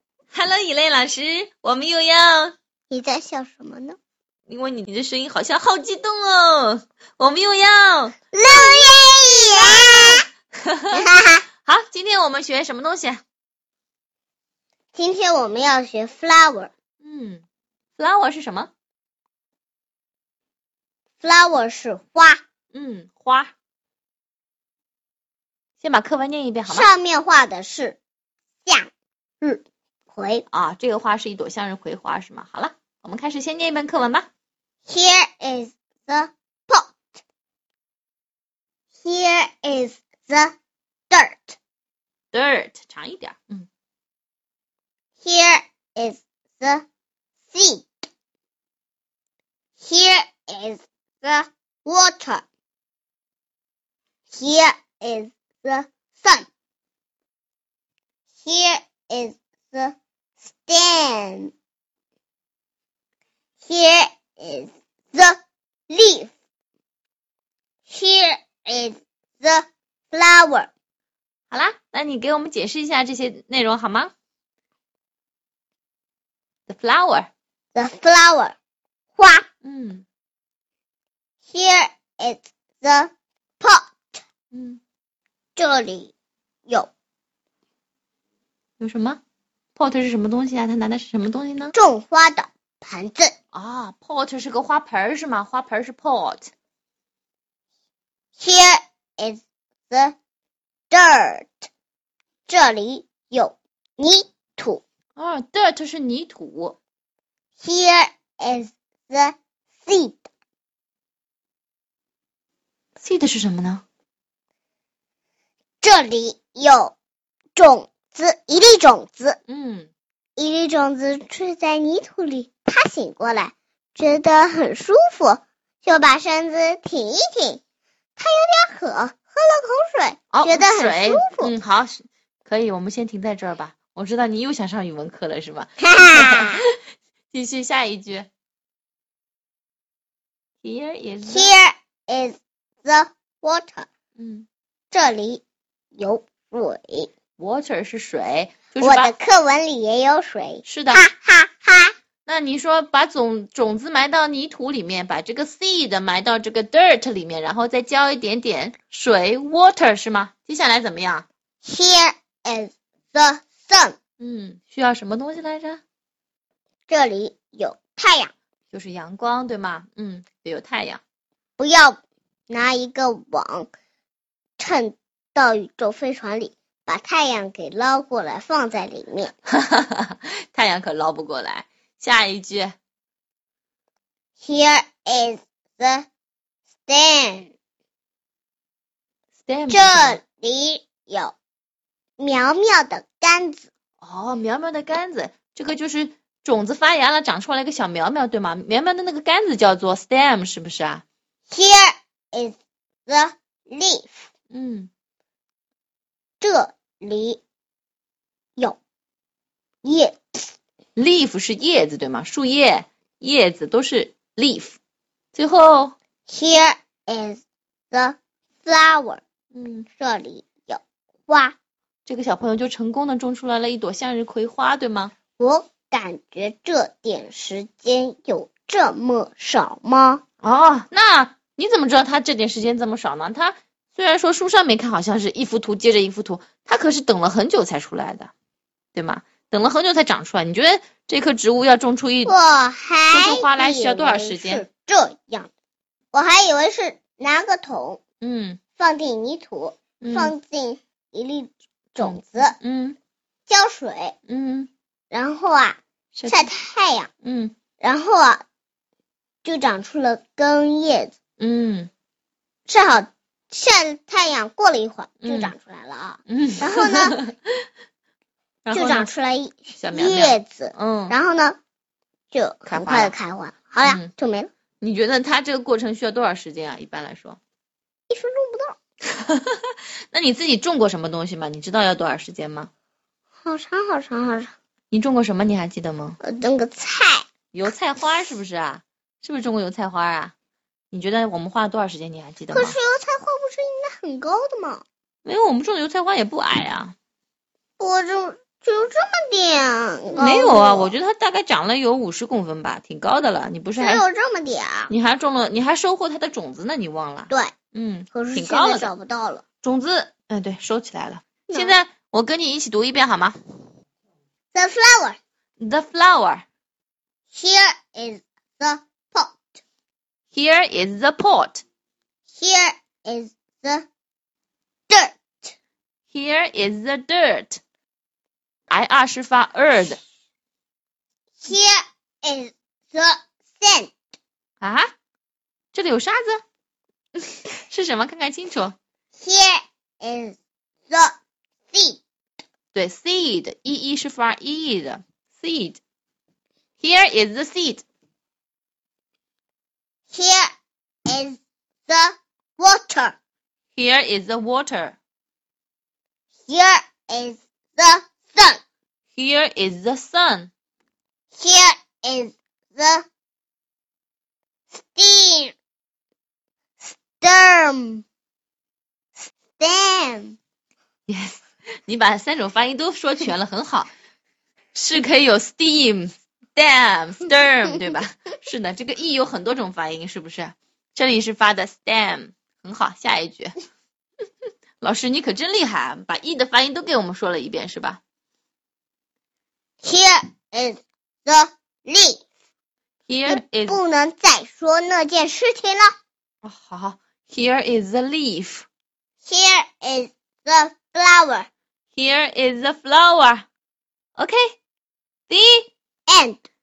Hello，以泪老师，我们又要你在笑什么呢？因为你的声音好像好激动哦，我们又要录英语啦！哈哈，好，今天我们学什么东西？今天我们要学 flower。嗯，flower 是什么？ flower 是花，嗯，花。先把课文念一遍好吗？上面画的是向日葵。啊，这个花是一朵向日葵花是吗？好了，我们开始先念一遍课文吧。 Here is the pot. Here is the dirt. Dirt 长一点儿，嗯 Here is the seed. Here is the water. Here is the sun. Here is the stand. Here is the leaf. Here is the flower. 好啦，那你给我们解释一下这些内容好吗？The flower， The flower. 花。嗯 Here is the pot. 嗯，这里有有什么？pot 是什么东西啊？它拿的是什么东西呢？种花的盘子。啊，pot 是个花盆儿是吗？花盆儿是 pot。 Here is the dirt. 这里有泥土。哦，dirt 是泥土。 Here is the seed. seed 是什么呢？这里有种子，一粒种子，嗯，一粒种子坠在泥土里。它醒过来，觉得很舒服，就把身子挺一挺。它有点渴，喝了口水，哦，觉得很水舒服。嗯，好，是可以，我们先停在这儿吧。我知道你又想上语文课了是吧？哈 哈继续下一句。Here is the- Here is the water. 嗯这里有水。 ，water 是水，就是我的把课文里也有水。是的哈。哈哈！那你说把种种子埋到泥土里面，把这个 seed 埋到这个 dirt 里面，然后再浇一点点水 water 是吗？接下来怎么样？ Here is the sun. 嗯，需要什么东西来着？这里有太阳，就是阳光对吗？嗯，得有太阳。 不要拿一个网衬到宇宙飞船里，把太阳给捞过来放在里面。太阳可捞不过来。下一句， Here is the stand. stem 是什么这里有苗苗的杆子。哦，苗苗的杆子，这个就是种子发芽了，长出来一个小苗苗对吗？苗苗的那个杆子叫做 stem 是不是啊？ Here is the leaf. 嗯，这里有叶， leaf 是叶子对吗？树叶、叶子都是 leaf。最后， Here is the flower。嗯，这里有花，这个小朋友就成功的种出来了一朵向日葵花，对吗？我感觉这点时间有这么少吗？哦，那你怎么知道他这点时间这么少呢？他虽然说书上面看好像是一幅图接着一幅图，他可是等了很久才出来的，对吗？等了很久才长出来。你觉得嗯这棵植物要种出一我还种出花来需要多少以为时间是这样，我还以为是拿个桶嗯放进泥土，嗯放进一粒种子，嗯浇水，嗯然后啊晒晒太阳。嗯然后啊，就长出了根叶子。嗯晒好晒了太阳，过了一会儿就嗯长出来了啊。嗯，然后呢， 然后就呢长出来一小苗苗，叶子，嗯，然后呢，就开花很快了的开花了。好呀，嗯就没了，你觉得它这个过程需要多少时间啊？一般来说，一分钟不到， 那你自己种过什么东西吗？你知道要多少时间吗？好长好长好长。你种过什么？你还记得吗？呃，那个菜油菜花是不是啊？是不是中国油菜花啊？你觉得我们花了多少时间？你还记得吗可？是油菜花不是应该很高的吗？因为我们种的油菜花也不矮啊。我就只有这么点哦高没有啊，我就觉得它大概长了有五十公分吧，挺高的了。你不是只还有这么点儿。你还种了，你还收获它的种子呢？你忘了？对，嗯，可是挺现高在了的找不到了。种子，嗯，对，收起来了。那现在我跟你一起读一遍好吗 the flower ？The flower here is the pot. here is the pot. Here is the dirt. Here is the dirt. I 二十发 erd Here is the sand. 啊？这里有沙子？ 是什么？看看清楚。 Here is the seed. 对，seed，e e 是发 e 的 seed。Here is the seed. Here is the water. Here is the water. Here is the sun. Here is the sun. Here is the steam. Stem. Stem. Yes，你把三种发音都说全了，很好，是可以有 steam、dam、stem，对吧？是的，这个 e 有很多种发音，是不是？这里是发的 stem，很好，下一句。 老师，你可真厉害，把 e 的发音都给我们说了一遍，是吧 Here is the leaf. ？Here is，不能再说那件事情了。哦好好，Here is the leaf。 Here is the flower. Here is the flower. OK，see， And.